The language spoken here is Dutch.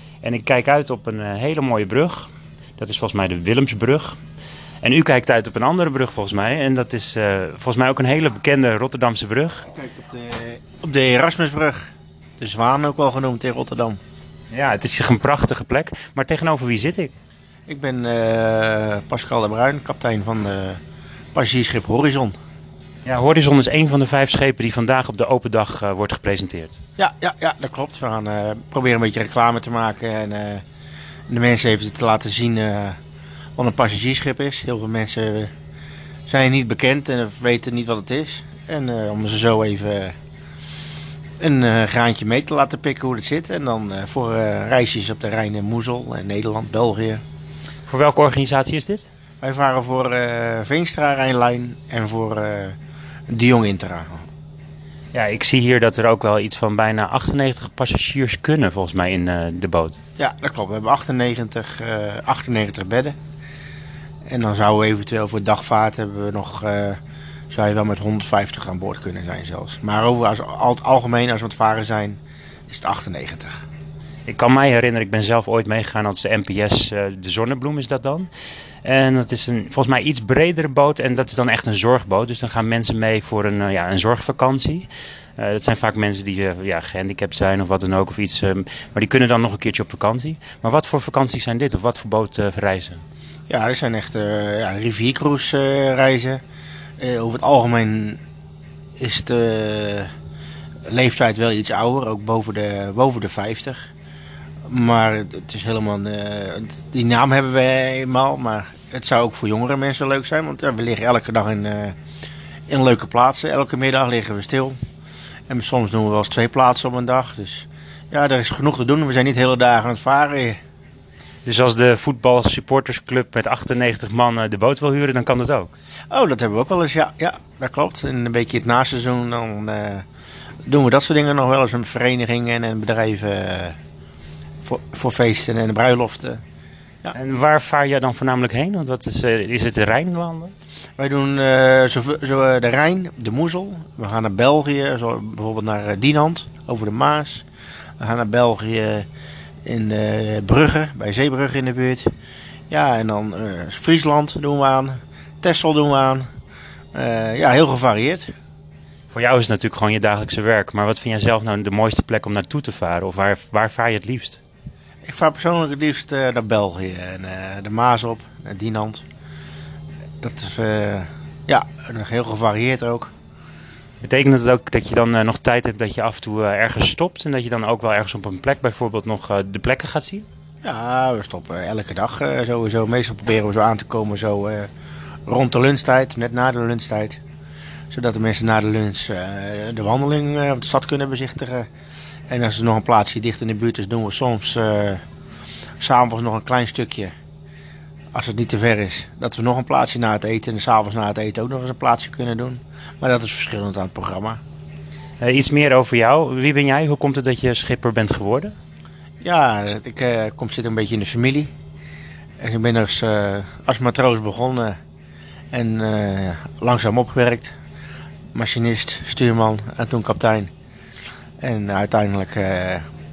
En ik kijk uit op een eh, hele mooie brug. Dat is volgens mij de Willemsbrug. En u kijkt uit op een andere brug volgens mij. En dat is eh, volgens mij ook een hele bekende Rotterdamse brug. Kijk op de, op de Erasmusbrug. De Zwaan ook wel genoemd in Rotterdam. Ja, het is een prachtige plek. Maar tegenover wie zit ik? Ik ben eh, Pascal de Bruin, kapitein van de passagiersschip Horizon. Ja, Horizon is een van de vijf schepen die vandaag op de open dag eh, wordt gepresenteerd. Ja, ja, ja, dat klopt. We gaan eh, proberen een beetje reclame te maken en eh, de mensen even te laten zien wat een passagiersschip is. Heel veel mensen zijn niet bekend en weten niet wat het is. En om ze zo even een graantje mee te laten pikken hoe het zit. En dan voor reisjes op de Rijn en Moezel, en Nederland, België. Voor welke organisatie is dit? Wij varen voor Veenstra Rijnlijn en voor de Jong Intra. Ja, ik zie hier dat er ook wel iets van bijna 98 passagiers kunnen volgens mij in eh, de boot. Ja, dat klopt. We hebben 98, eh 98 bedden. En dan zouden we eventueel voor dagvaart hebben we nog, eh, zou je wel met 150 aan boord kunnen zijn zelfs. Maar over als, al, algemeen als we aan het varen zijn, is het 98. Ik kan mij herinneren, ik ben zelf ooit meegegaan als de NPS, eh, de Zonnebloem is dat dan. En dat is een, volgens mij iets bredere boot en dat is dan echt een zorgboot. Dus dan gaan mensen mee voor een, eh, ja, een zorgvakantie. Eh, dat zijn vaak mensen die ja, gehandicapt zijn of wat dan ook of iets. maar die kunnen dan nog een keertje op vakantie. Maar wat voor vakanties zijn dit of wat voor boot reizen? Ja, er zijn echt ja, riviercruise reizen. Over het algemeen is de leeftijd wel iets ouder, ook boven de, boven de 50. Maar het is helemaal. eh, die naam hebben we eenmaal, maar het zou ook voor jongere mensen leuk zijn. Want we liggen elke dag in, eh, in leuke plaatsen. Elke middag liggen we stil. En soms doen we wel eens twee plaatsen op een dag. Dus ja, er is genoeg te doen. We zijn niet de hele dagen aan het varen. Dus als de voetbalsupportersclub met 98 man eh, de boot wil huren, dan kan dat ook. Oh, dat hebben we ook wel eens. Ja, ja dat klopt. En een beetje het naseizoen, dan doen we dat soort dingen nog wel eens met verenigingen en bedrijven voor, voor feesten en bruiloften. En waar vaar jij dan voornamelijk heen? Want wat is, eh, is het de Rijnlanden? Wij doen eh, zo, zo, eh, de Rijn, de Moezel. We gaan naar België, zo, bijvoorbeeld naar Dinant, over de Maas. We gaan naar België in eh, Brugge, bij Zeebrugge in de buurt. Ja, en dan Friesland doen we aan. Texel doen we aan. Ja, heel gevarieerd. Voor jou is het natuurlijk gewoon je dagelijkse werk. Maar wat vind jij zelf nou de mooiste plek om naartoe te varen? Of waar, waar vaar je het liefst? Ik vaar persoonlijk het liefst eh, naar België en eh, de Maas op, naar Dinant. Dat is eh, ja, nog heel gevarieerd ook. Betekent het ook dat je dan nog tijd hebt dat je af en toe ergens stopt? En dat je dan ook wel ergens op een plek bijvoorbeeld nog de plekken gaat zien? Ja, we stoppen elke dag sowieso. Meestal proberen we zo aan te komen zo rond de lunchtijd, net na de lunchtijd. Zodat de mensen na de lunch de wandeling of de stad kunnen bezichtigen. En als er nog een plaatsje dicht in de buurt is, doen we soms eh, s'avonds nog een klein stukje. Als het niet te ver is. Dat we nog een plaatsje na het eten en s'avonds na het eten ook nog eens een plaatsje kunnen doen. Maar dat is verschillend aan het programma. Eh, iets meer over jou. Wie ben jij? Hoe komt het dat je schipper bent geworden? Ja, ik eh, kom zit een beetje in de familie. En ik ben als, als matroos begonnen en langzaam opgewerkt. Machinist, stuurman en toen kapitein. En uiteindelijk eh,